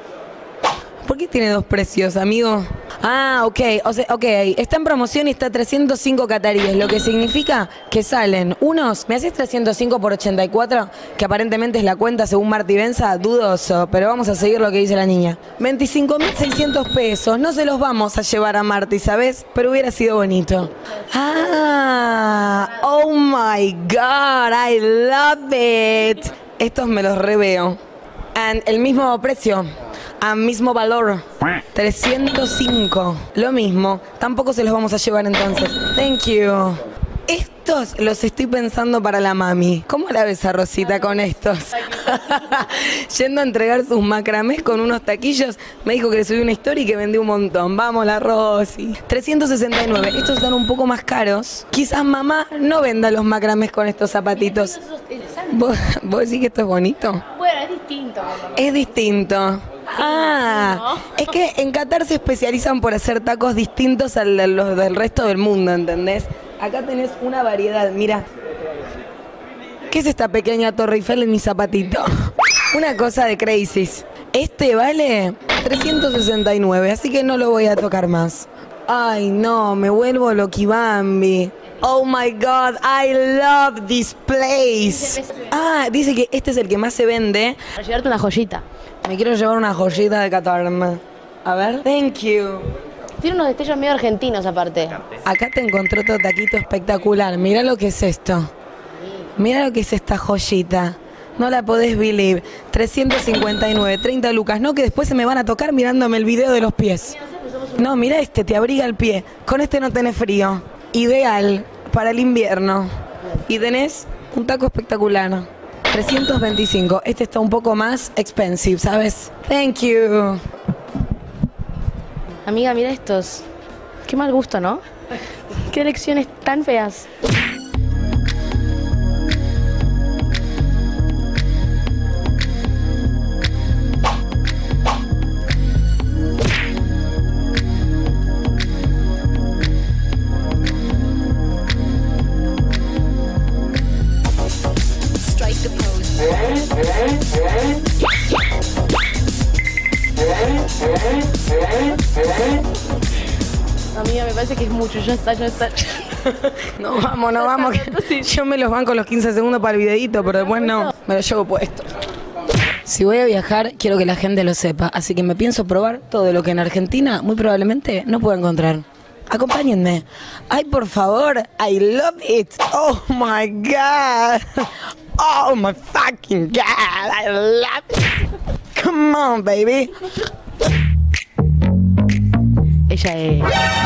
¿Por qué tiene dos precios, amigo? Ah, ok, o sea, ok, está en promoción y está a 305 cataríes, lo que significa que salen unos, ¿me haces 305 por 84? Que aparentemente es la cuenta según Marti Benza, dudoso, pero vamos a seguir lo que dice la niña. 25.600 pesos, no se los vamos a llevar a Marti, ¿sabes? Pero hubiera sido bonito. Ah, oh my god, I love it. Estos me los reveo. And el mismo precio, al mismo valor, 305. Lo mismo, tampoco se los vamos a llevar entonces. Thank you. Estos los estoy pensando para la mami. ¿Cómo la ves a Rosita con estos? Yendo a entregar sus macramés con unos taquillos, me dijo que le subí una historia y que vendí un montón. Vamos, la Rosy. 369. Estos están un poco más caros. Quizás mamá no venda los macramés con estos zapatitos. ¿Vos, vos decís que esto es bonito? Bueno, es distinto. Es distinto. Ah, es que en Qatar se especializan por hacer tacos distintos a los del resto del mundo, ¿entendés? Acá tenés una variedad, mira. ¿Qué es esta pequeña Torre Eiffel en mi zapatito? Una cosa de crisis. Este vale 369, así que no lo voy a tocar más. Ay, no, me vuelvo loquibambi. Oh my god, I love this place. Ah, dice que este es el que más se vende. Para llevarte una joyita. Me quiero llevar una joyita de Catarma. A ver. Thank you. Tiene unos destellos medio argentinos aparte. Acá te encontré otro taquito espectacular. Mira lo que es esto. Mira lo que es esta joyita. No la podés believe. 359, 30 lucas. No, que después se me van a tocar mirándome el video de los pies. No, mira este, te abriga el pie. Con este no tenés frío. Ideal para el invierno. Y tenés un taco espectacular. 325. Este está un poco más expensive, ¿sabes? Thank you. Amiga, mira estos. Qué mal gusto, ¿no? Qué elecciones tan feas. Strike the pose. Amiga, me parece que es mucho. Ya está, ya está. No vamos, no vamos. que Yo me los banco los 15 segundos para el videito, pero después no. Me los llevo puesto. Si voy a viajar, quiero que la gente lo sepa. Así que me pienso probar todo lo que en Argentina muy probablemente no pueda encontrar. Acompáñenme. Ay, por favor. I love it. Oh my God. Oh my fucking God. I love it. Come on, baby. Ella es